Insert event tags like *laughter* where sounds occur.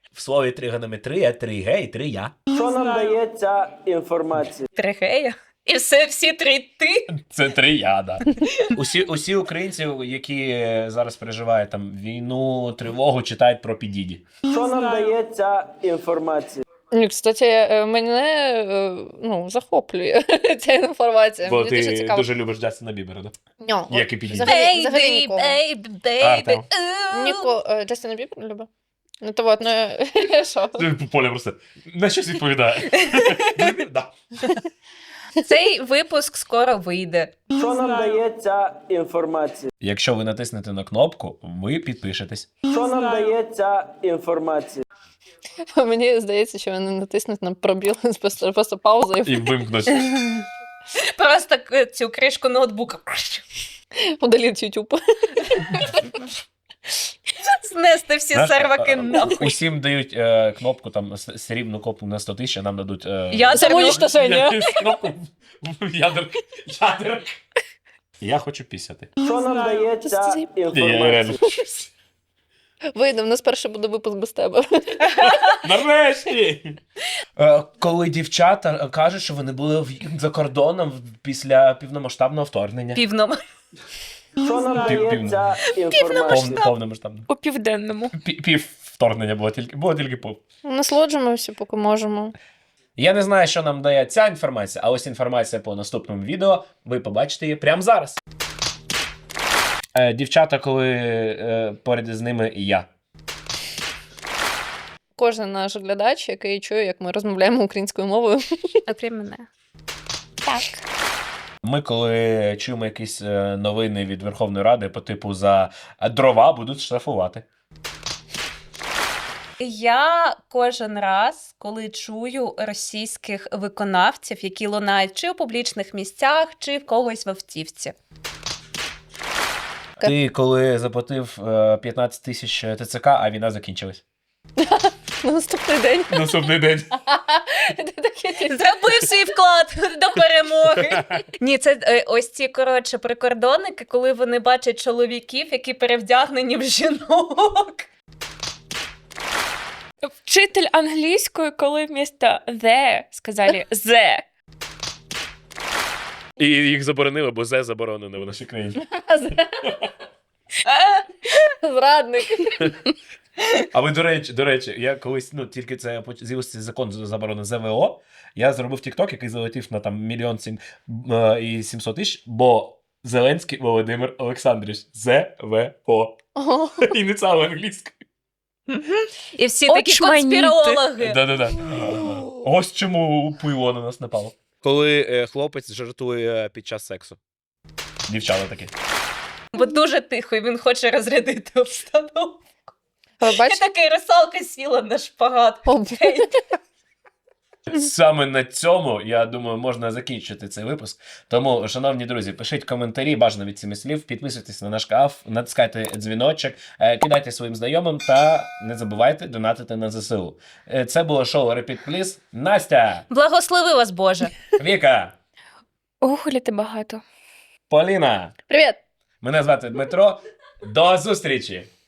В слові тригонометрія, три ге і три я. Що нам дає ця інформація? трихея. І все, всі три ти. Це три я, да. Усі, усі українці, які зараз переживають там війну, тривогу, читають про підіді. Що нам дає ця інформація? Ні, кстати, е, мене е, ну, захоплює *laughs* ця інформація. Бо Мені дуже ти цікаво. дуже любиш Джастіна Бібера, да? Ньо, Як і підійде. Взагалі, взагалі Бейбі, нікого. бейбі, бейбі. Ніко, е, Джастіна Бібер любить? Ну то от, ну *laughs* що? Поля просто на щось відповідає. *laughs* Да. Цей випуск скоро вийде. Що нам дає ця інформація? Якщо ви натиснете на кнопку, ви підпишетесь. Що нам дає ця інформація? *laughs* Мені здається, що вони натиснуть на пробіл *laughs* просто, просто пауза і вимкнуть. *laughs* Просто цю кришку ноутбука. удаліть YouTube. Знести всі Знаєш, серваки нахуй. Усім дають е, кнопку, там с- срібну кнопку на 100 тисяч, а нам дадуть. Е, Я Самоуничтоження. кнопку в ядер. Ядер. Я хочу пісяти. Що нам дає ця інформація? Вийде, в нас перший буде випуск без тебе. Нарешті! Е, Коли дівчата кажуть, що вони були в- за кордоном після півномасштабного вторгнення. Півном. Що нам Пів- дає півно. ця Повне, повномасштабне. У південному. Пі- Пів вторгнення було тільки, було тільки пов. Насолоджуємося, поки можемо. Я не знаю, що нам дає ця інформація, а ось інформація по наступному відео. Ви побачите її прямо зараз. Е, дівчата, коли е, поряд з ними і я. Кожен наш глядач, який чує, як ми розмовляємо українською мовою. *laughs* Окрім мене. Так. Ми, коли чуємо якісь е, новини від Верховної Ради по типу за дрова будуть штрафувати. Я кожен раз, коли чую російських виконавців, які лунають чи у публічних місцях, чи в когось в автівці. Ти коли заплатив е, 15 тисяч ТЦК, а війна закінчилась. *laughs* На наступний день. Наступний день. *laughs* Зробив свій вклад до перемоги. *laughs* Ні, це е, ось ці коротше прикордонники, коли вони бачать чоловіків, які перевдягнені в жінок. Вчитель англійської, коли вмісто the сказали the. І їх заборонили, бо зе заборонено в нашій країні. *laughs* Зрадник. А ви, до речі, до речі, я колись, ну тільки це з'явився закон з- заборони ЗВО. Я зробив Тікток, який залетів на там мільйон сім е, і 700 тисяч, бо Зеленський Володимир Олександрович ЗВО. О, Ініціали англійською. І всі такі конспірологи. Да-да-да. Ось чому пиво на нас напало. Коли е, хлопець жартує під час сексу. Дівчата такі. Бо дуже тихо, і він хоче розрядити обстановку. Я такий русалка сіла на шпагат. Саме на цьому, я думаю, можна закінчити цей випуск. Тому, шановні друзі, пишіть коментарі, бажано від цими слів, підписуйтесь на наш канал, натискайте дзвіночок, е, кидайте своїм знайомим та не забувайте донатити на ЗСУ. Е, Це було шоу Repeat Please. Настя, Благослови вас, Боже. Віка, Гугліти багато. Поліна, Привіт! Мене звати Дмитро. До зустрічі!